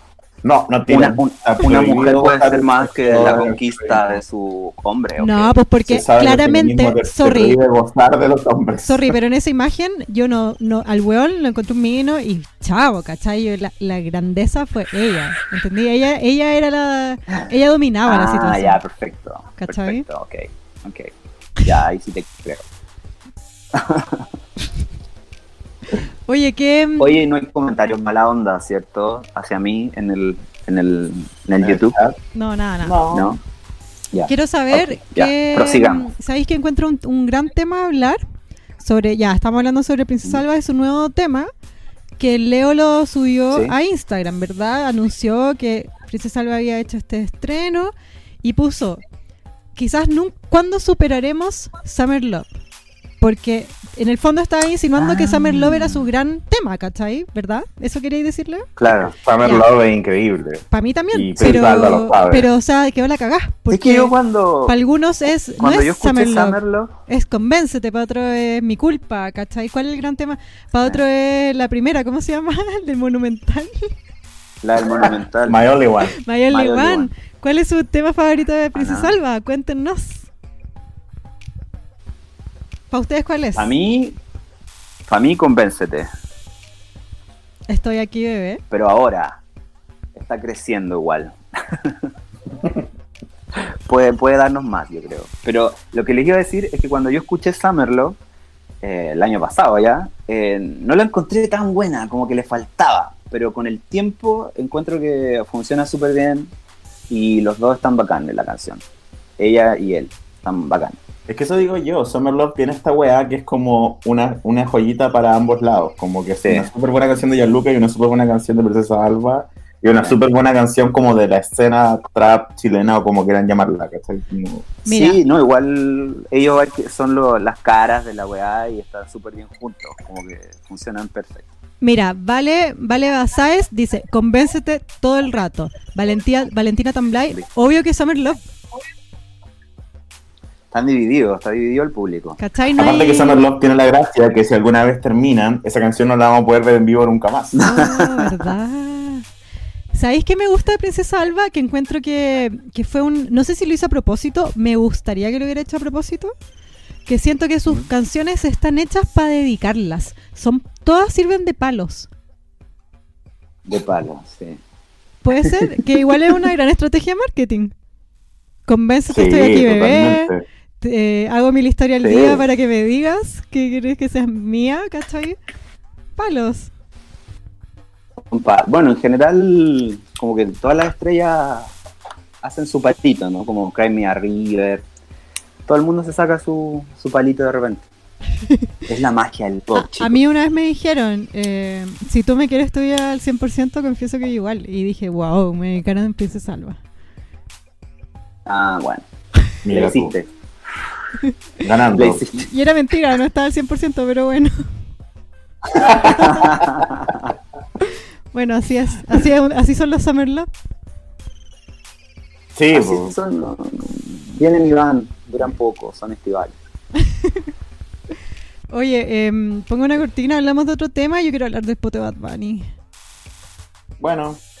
No, no tiene. una, un- una mujer puede ser más que la conquista de su hombre. ¿ok? No, pues porque claramente, sorry, Debe gozar de los hombres. sorry, pero en esa imagen yo no, no al weón lo encontré un mino y chavo, ¿cachai? Yo- la, la grandeza fue ella, ¿entendí? Ella, ella era la, ella dominaba la Ah, situación. ya, perfecto. ¿Cachai? Perfecto, ok. Ok. Ya, ahí sí te creo. Oye, que mm, Oye, no hay comentarios mala onda, ¿cierto? Hacia mí en el, en el, en el YouTube, no, nada, nada. No. ¿no? Ya. Quiero saber Ok, ya, que prosigamos. mm, sabéis que encuentro un, un gran tema a hablar sobre, ya, estamos hablando sobre Princesa Alba es un nuevo tema que Leo lo subió Sí. a Instagram, ¿verdad? Anunció que Princesa Alba había hecho este estreno y puso quizás nunca cuándo superaremos Summer Love. Porque en el fondo estaba insinuando que Ah. Summer Love era su gran tema, ¿cachai? ¿verdad? ¿Eso queríais decirle? Claro. Summer Ya. Love es increíble. Para mí también, Y pero, Princesa Alba lo sabe. pero o sea, quedó la cagá. Porque Es que yo cuando, para algunos es, no cuando yo es escuché Summer Summer Love. Love, Es convéncete, para otro es mi culpa, ¿cachai? ¿Cuál es el gran tema? Para otro Ah. es la primera, ¿cómo se llama? El del Monumental. la del Monumental, My only one. My Only My Only One. One. ¿Cuál es su tema favorito de Princesa Ajá. Alba? Cuéntenos. ¿Para ustedes cuál es? a mí, a mí convéncete, Estoy aquí, bebé. pero ahora está creciendo igual. puede, puede darnos más, yo creo. Pero lo que les iba a decir es que cuando yo escuché Summer Love, eh, el año pasado ya, eh, no la encontré tan buena, como que le faltaba. Pero con el tiempo encuentro que funciona súper bien y los dos están bacán en la canción. Ella y él están bacán. Es que eso digo yo, Summer Love tiene esta weá que es como una, una joyita para ambos lados. Como que es Sí. una súper buena canción de Gianluca y una súper buena canción de Princesa Alba. Y una súper buena canción como de la escena trap chilena o como quieran llamarla. ¿cachai? Como- Mira. Sí, no, igual ellos hay que- son lo- las caras de la weá y están súper bien juntos, como que funcionan perfecto. Mira, Vale, Vale Basáez dice, convéncete todo el rato. Valentía, Valentina Tamblay, Sí. obvio que Summer Love, Están divididos, está dividido el público. ¿cachai? No Aparte hay- que Summer Love tiene la gracia que si alguna vez terminan, esa canción no la vamos a poder ver en vivo nunca más. No, Ah, ¿verdad? ¿Sabéis qué me gusta de Princesa Alba? Que encuentro que, que fue un... No sé si lo hizo a propósito, me gustaría que lo hubiera hecho a propósito. Que siento que sus canciones están hechas para dedicarlas. Son, todas sirven de palos. De palo, sí. Puede ser que igual es una gran estrategia de marketing. Convéncete, estoy aquí, bebé. totalmente. te- eh, hago mi historia al Sí. día para que me digas que quieres que seas mía, ¿cachai? Palos. Un pa- Bueno, en general, como que todas las estrellas hacen su palito, ¿no? Como Cry Me a River. Todo el mundo se saca su, su palito de repente. es la magia del pop, Ah, A chicos. mí una vez me dijeron, eh, si tú me quieres tuya al 100%, confieso que igual. Y dije, wow, me dedicaron en Princesa Alba. Ah, bueno, le Mira tú, hiciste, ganando. le hiciste. Y era mentira, no estaba al 100%, pero bueno. Bueno, así es. Así, es- así son los Summer Love. Sí, Así pues. Ah, son, no, no. Vienen y van, duran poco, son estivales. Oye, em, pongo una cortina, hablamos de otro tema. Yo quiero hablar del poteo Bad Bunny. Bueno,